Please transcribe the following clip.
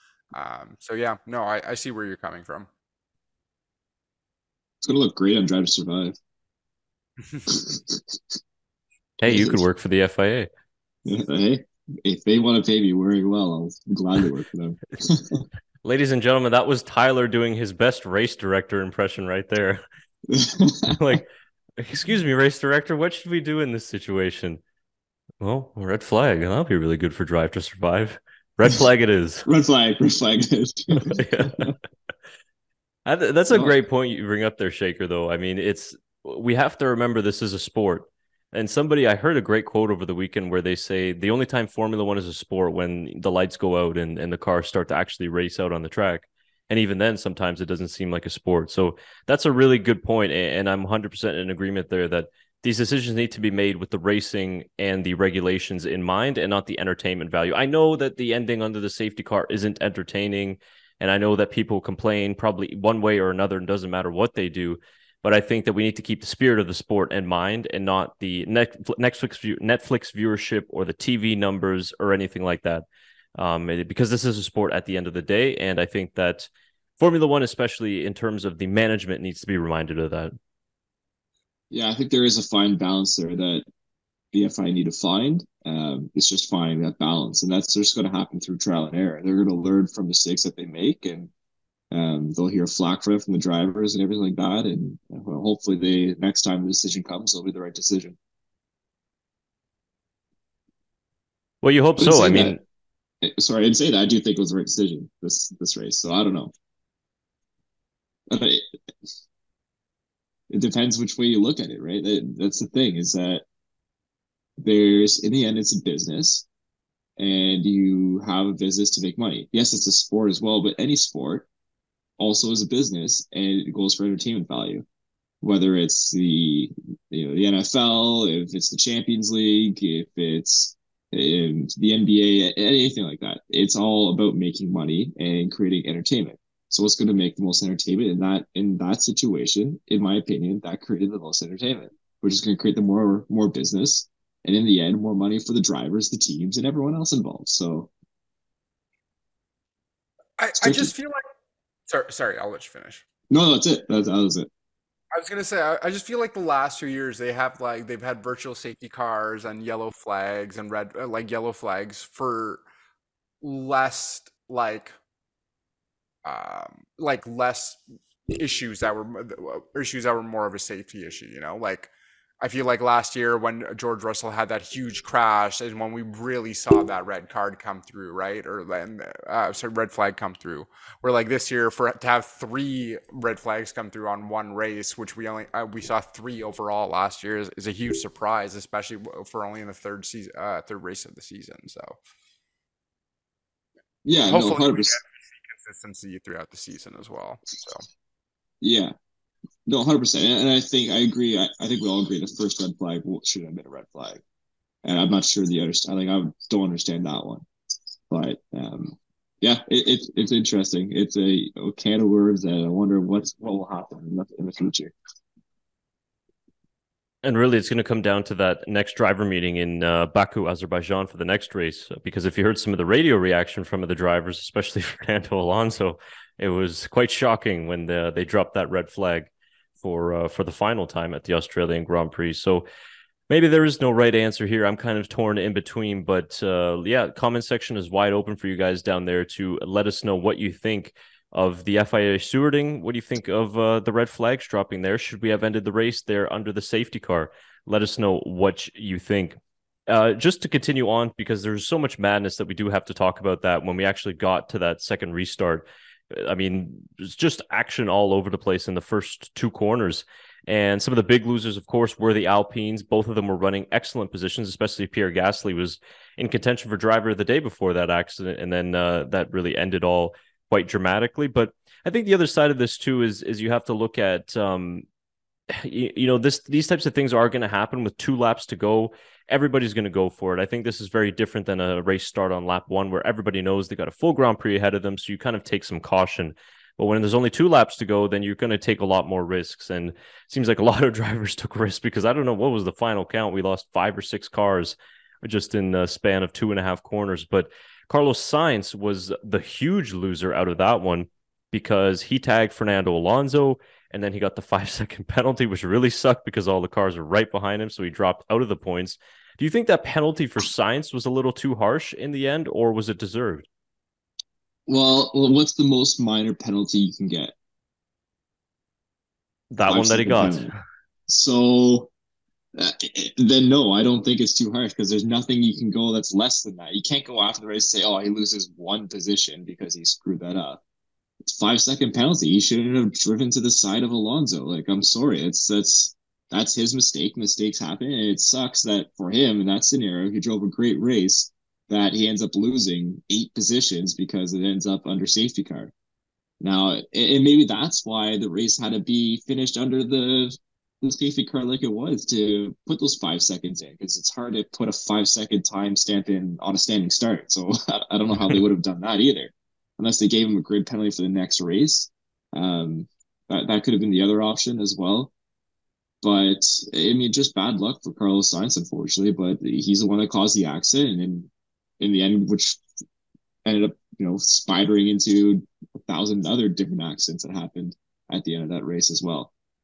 Um, so yeah, no, I, I see where you're coming from. It's gonna look great on Drive to Survive. hey, you could work for the FIA. Hey, if they want to pay me very well, I'll gladly work for them. Ladies and gentlemen, that was Tyler doing his best race director impression right there. like, excuse me, race director, what should we do in this situation? Well, red flag. And that'll be really good for Drive to Survive. Red flag it is. red flag. Red flag it is. That's a great point you bring up there, Shaker. Though I mean, it's we have to remember this is a sport. And somebody, I heard a great quote over the weekend where they say the only time Formula One is a sport when the lights go out and, and the cars start to actually race out on the track. And even then, sometimes it doesn't seem like a sport. So that's a really good point, And I'm 100% in agreement there that these decisions need to be made with the racing and the regulations in mind and not the entertainment value. I know that the ending under the safety car isn't entertaining. And I know that people complain probably one way or another, and doesn't matter what they do. But I think that we need to keep the spirit of the sport in mind and not the Netflix Netflix viewership or the TV numbers or anything like that. Um, because this is a sport at the end of the day, and I think that Formula One, especially in terms of the management, needs to be reminded of that. Yeah, I think there is a fine balance there that the FI need to find. Um, it's just finding that balance, and that's just going to happen through trial and error. They're going to learn from mistakes that they make, and um, they'll hear flack for it from the drivers and everything like that. And well, hopefully, they next time the decision comes, it'll be the right decision. Well, you hope so. I mean, sorry, I didn't say that. I do think it was the right decision this this race. So I don't know. It, it depends which way you look at it, right? That's the thing is that there's in the end it's a business and you have a business to make money. Yes, it's a sport as well, but any sport also is a business and it goes for entertainment value. Whether it's the you know the NFL, if it's the Champions League, if it's in the NBA, anything like that, it's all about making money and creating entertainment. So what's going to make the most entertainment in that in that situation, in my opinion, that created the most entertainment, which is going to create the more more business and in the end, more money for the drivers, the teams, and everyone else involved. So I, I just feel like sorry, sorry, I'll let you finish. No, that's it. That's that was it. I was gonna say, I, I just feel like the last few years they have like they've had virtual safety cars and yellow flags and red uh, like yellow flags for less like um like less issues that were uh, issues that were more of a safety issue. You know, like I feel like last year when George Russell had that huge crash is when we really saw that red card come through, right? Or then, uh, sorry, red flag come through. Where like this year, for to have three red flags come through on one race, which we only uh, we saw three overall last year, is, is, a huge surprise, especially for only in the third season, uh, third race of the season. So yeah, hopefully no, we consistency throughout the season as well. So yeah, no, hundred percent, and I think I agree. I, I, think we all agree the first red flag should have been a red flag, and I'm not sure the other. I think I don't understand that one, but um, yeah, it, it's it's interesting. It's a, a can of worms, and I wonder what's what will happen in the, in the future. And really, it's going to come down to that next driver meeting in uh, Baku, Azerbaijan, for the next race. Because if you heard some of the radio reaction from the drivers, especially Fernando Alonso, it was quite shocking when the, they dropped that red flag for uh, for the final time at the Australian Grand Prix. So maybe there is no right answer here. I'm kind of torn in between, but uh, yeah, comment section is wide open for you guys down there to let us know what you think of the FIA stewarding. What do you think of uh, the red flags dropping there? Should we have ended the race there under the safety car? Let us know what you think. Uh, just to continue on, because there's so much madness that we do have to talk about that when we actually got to that second restart. I mean, it's just action all over the place in the first two corners. And some of the big losers, of course, were the Alpines. Both of them were running excellent positions, especially Pierre Gasly was in contention for driver of the day before that accident. And then uh, that really ended all quite dramatically. But I think the other side of this too is is you have to look at um, you, you know this these types of things are going to happen with two laps to go everybody's going to go for it. I think this is very different than a race start on lap one where everybody knows they got a full grand prix ahead of them so you kind of take some caution. But when there's only two laps to go then you're going to take a lot more risks. And seems like a lot of drivers took risks because i don't know what was the final count? We lost five or six cars just in the span of two and a half corners. But carlos sainz was the huge loser out of that one because he tagged fernando alonso and then he got the five second penalty, which really sucked because all the cars are right behind him. So he dropped out of the points. Do you think that penalty for Sainz was a little too harsh in the end, or was it deserved? Well, well what's the most minor penalty you can get? That five one that he got. Penalty. So uh, then no, I don't think it's too harsh because there's nothing you can go that's less than that. You can't go after the race and say, "Oh, he loses one position because he screwed that up." Five second penalty. He shouldn't have driven to the side of Alonso. Like, I'm sorry. It's that's that's his mistake. Mistakes happen. And it sucks that for him in that scenario, he drove a great race that he ends up losing eight positions because it ends up under safety car. Now, and maybe that's why the race had to be finished under the, the safety car like it was to put those five seconds in because it's hard to put a five second time stamp in on a standing start. So I don't know how they would have done that either unless they gave him a grid penalty for the next race. Um, that, that could have been the other option as well. But I mean, just bad luck for Carlos Sainz, unfortunately. But he's the one that caused the accident, and in, in the end, which ended up, you know, spidering into a thousand other different accidents that happened at the end of that race as well.